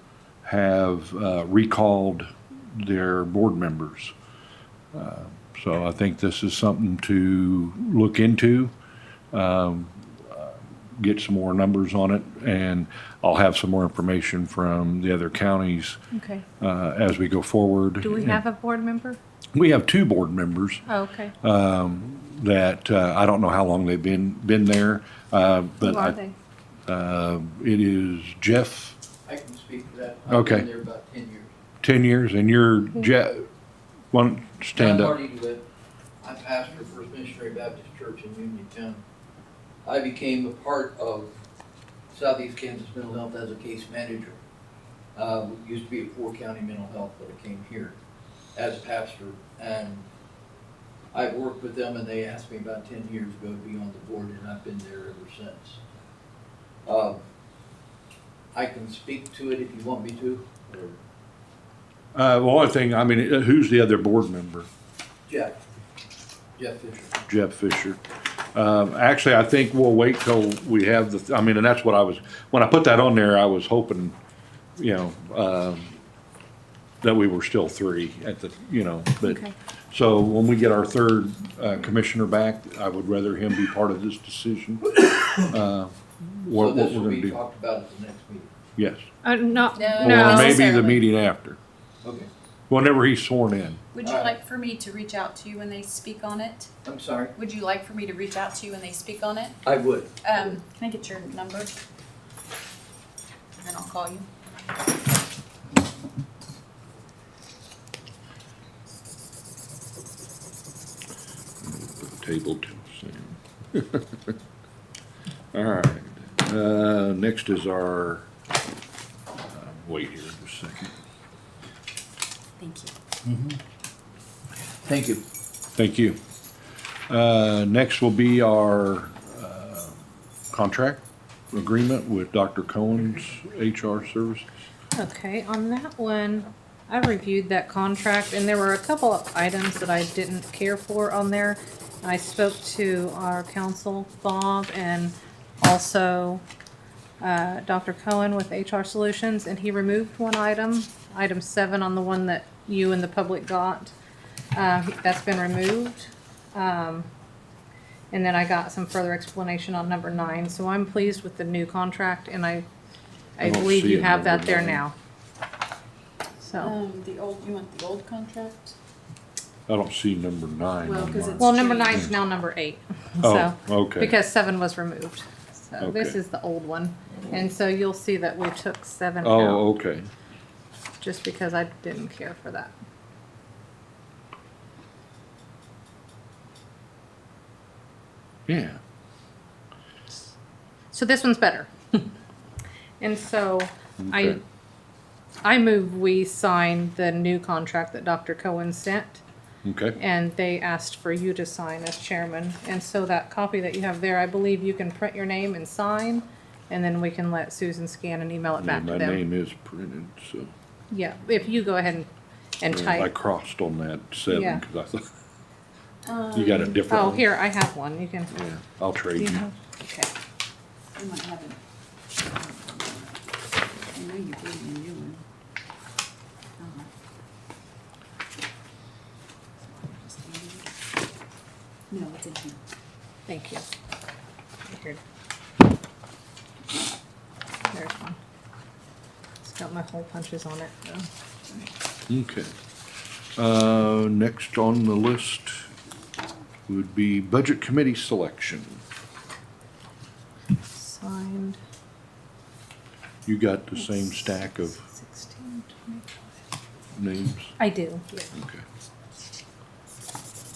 have uh, recalled their board members. Uh, So I think this is something to look into, um, uh, get some more numbers on it, and I'll have some more information from the other counties Okay. uh, as we go forward. Do we have a board member? We have two board members Oh, okay. Uh, that, uh, I don't know how long they've been, been there, uh, but Who are I- uh, they? it is Jeff, I can speak to that. Okay. I've been there about ten years. 10 years, and you're Jeff, one, stand John up. Hardy DeWitt. I pastor First Missionary Baptist Church in Union County. I became a part of Southeast Kansas Mental Health as a case manager. Uh, it used to be a poor county mental health, but I came here as pastor and I worked with them and they asked me about ten years ago to be on the board and I've been there ever since. Uh, I can speak to it if you want me to, or Uh, well, one thing, I mean, uh, who's the other board member? Jeff, Jeff Fisher. Jeff Fisher. Um, actually, I think we'll wait till we have the, I mean, and that's what I was, when I put that on there, I was hoping, you know, um, that we were still three at the, you know, but, Okay. so when we get our third, uh, commissioner back, I would rather him be part of this decision. uh, So What, what this we're will gonna be do, talked about at the next meeting. yes. Uh, not, No. Or no. maybe the necessarily. meeting after, Okay. whenever he's sworn in. Would you like for me to reach out to you when they speak on it? I'm sorry. Would you like for me to reach out to you when they speak on it? I would. Um, can I get your number? And then I'll call you. Table two, same. All right, uh, next is our, uh, wait here just a second. Thank you. Thank you. Thank you. Uh, next will be our, uh, contract agreement with Dr. Cohen's HR services. Okay, on that one, I reviewed that contract and there were a couple of items that I didn't care for on there. I spoke to our counsel, Bob, and also uh, Dr. Cohen with HR Solutions, and he removed one item, item seven on the one that you and the public got. Uh, That's been removed. Um, And then I got some further explanation on number nine, so I'm pleased with the new contract, and I, I I don't believe see you it have number that there nine. now. So, Um, the old, you want the old contract? I don't see number nine Well, on 'cause mine. well, number Change. nine is now number eight, so, Oh, okay, because seven was removed. So this Okay. is the old one, and so you'll see that we took seven out, oh, okay. just because I didn't care for that. Yeah, So this one's better. And so I, Okay. I move we sign the new contract that Dr. Cohen sent. okay, And they asked for you to sign as chairman. And so that copy that you have there, I believe you can print your name and sign. And then we can let Susan scan and email it Yeah, back my to them. name is printed, so. Yeah, if you go ahead and, and I type. crossed on that Yeah. seven, cause I thought, you got a different Oh, one? here, I have one. You can. Yeah, I'll do trade you you. have- Okay. You might have it. I know you gave me a new one. Uh-huh. No, it's in here. Thank you. Here. There's one. It's got my hole punches on it, Oh, though. Okay. Uh, next on the list would be Budget Committee selection. Signed. You got the same stack of 16, 20. names? I do, yeah. Okay.